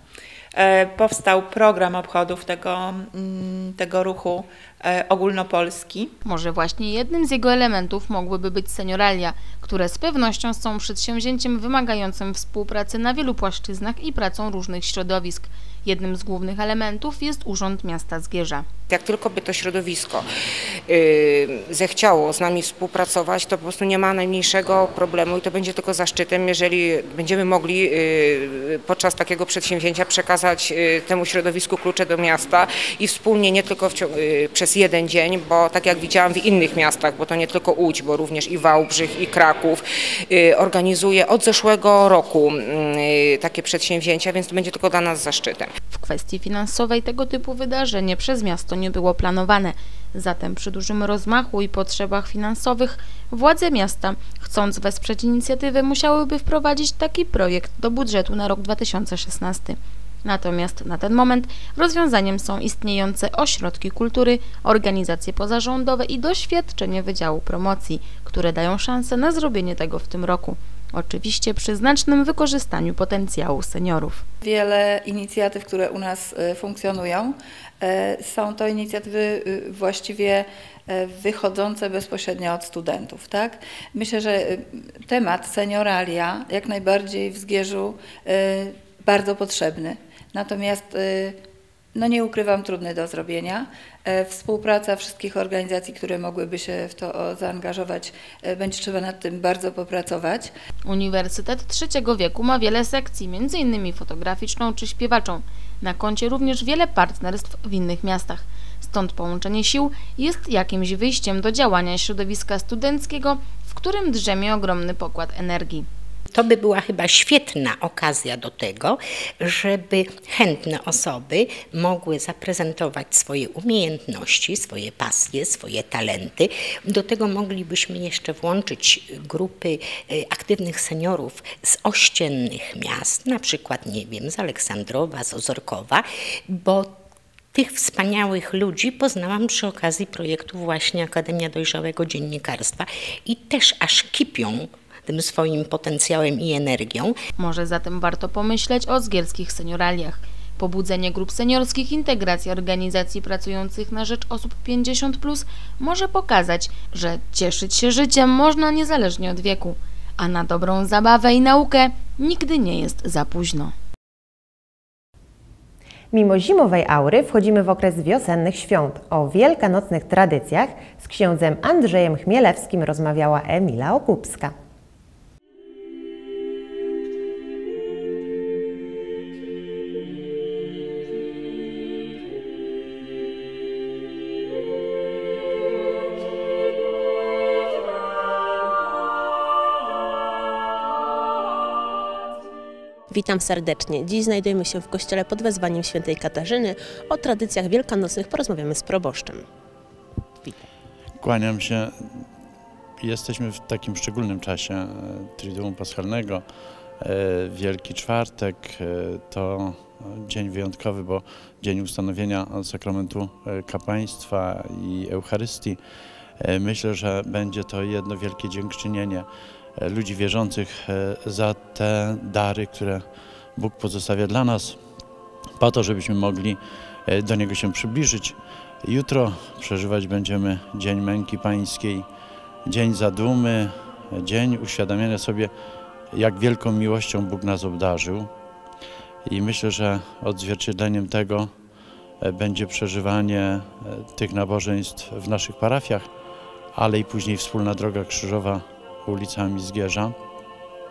E, powstał program obchodów tego, mm, tego ruchu e, ogólnopolski. Może właśnie jednym z jego elementów mogłyby być senioralia, które z pewnością są przedsięwzięciem wymagającym współpracy na wielu płaszczyznach i pracą różnych środowisk. Jednym z głównych elementów jest Urząd Miasta Zgierza. Jak tylko by to środowisko yy, zechciało z nami współpracować, to po prostu nie ma najmniejszego problemu i to będzie tylko zaszczytem, jeżeli będziemy mogli yy, podczas takiego przedsięwzięcia przekazać yy, temu środowisku klucze do miasta i wspólnie nie tylko przez jeden dzień, bo tak jak widziałam w innych miastach, bo to nie tylko Łódź, bo również i Wałbrzych, i Kraków organizuje od zeszłego roku yy, takie przedsięwzięcia, więc to będzie tylko dla nas zaszczytem. W kwestii finansowej tego typu wydarzenie przez miasto nie było planowane. Zatem przy dużym rozmachu i potrzebach finansowych władze miasta, chcąc wesprzeć inicjatywę, musiałyby wprowadzić taki projekt do budżetu na rok 2016. Natomiast na ten moment rozwiązaniem są istniejące ośrodki kultury, organizacje pozarządowe i doświadczenie Wydziału Promocji, które dają szansę na zrobienie tego w tym roku. Oczywiście przy znacznym wykorzystaniu potencjału seniorów. Wiele inicjatyw, które u nas y, funkcjonują, y, są to inicjatywy y, właściwie wychodzące bezpośrednio od studentów. Tak? Myślę, że temat senioralia jak najbardziej w Zgierzu bardzo potrzebny. Natomiast no nie ukrywam, trudny do zrobienia. E, współpraca wszystkich organizacji, które mogłyby się w to zaangażować, e, będzie trzeba nad tym bardzo popracować. Uniwersytet Trzeciego Wieku ma wiele sekcji, m.in. fotograficzną czy śpiewaczą. Na koncie również wiele partnerstw w innych miastach. Stąd połączenie sił jest jakimś wyjściem do działania środowiska studenckiego, w którym drzemie ogromny pokład energii. To by była chyba świetna okazja do tego, żeby chętne osoby mogły zaprezentować swoje umiejętności, swoje pasje, swoje talenty. Do tego moglibyśmy jeszcze włączyć grupy y, aktywnych seniorów z ościennych miast, na przykład, nie wiem, z Aleksandrowa, z Ozorkowa, bo tych wspaniałych ludzi poznałam przy okazji projektu właśnie Akademia Dojrzałego Dziennikarstwa i też aż kipią tym swoim potencjałem i energią. Może zatem warto pomyśleć o zgierskich senioraliach. Pobudzenie grup seniorskich, integracja organizacji pracujących na rzecz osób 50 plus może pokazać, że cieszyć się życiem można niezależnie od wieku, a na dobrą zabawę i naukę nigdy nie jest za późno. Mimo zimowej aury wchodzimy w okres wiosennych świąt. O wielkanocnych tradycjach z księdzem Andrzejem Chmielewskim rozmawiała Emila Okupska. Witam serdecznie. Dziś znajdujemy się w kościele pod wezwaniem świętej Katarzyny. O tradycjach wielkanocnych porozmawiamy z proboszczem. Kłaniam się. Jesteśmy w takim szczególnym czasie e, Triduum Paschalnego. E, Wielki Czwartek e, to dzień wyjątkowy, bo dzień ustanowienia sakramentu kapłaństwa i Eucharystii. Myślę, że będzie to jedno wielkie dziękczynienie ludzi wierzących za te dary, które Bóg pozostawia dla nas, po to, żebyśmy mogli do Niego się przybliżyć. Jutro przeżywać będziemy Dzień Męki Pańskiej, Dzień Zadumy, dzień uświadamiania sobie, jak wielką miłością Bóg nas obdarzył. I myślę, że odzwierciedleniem tego będzie przeżywanie tych nabożeństw w naszych parafiach, ale i później wspólna droga krzyżowa ulicami Zgierza.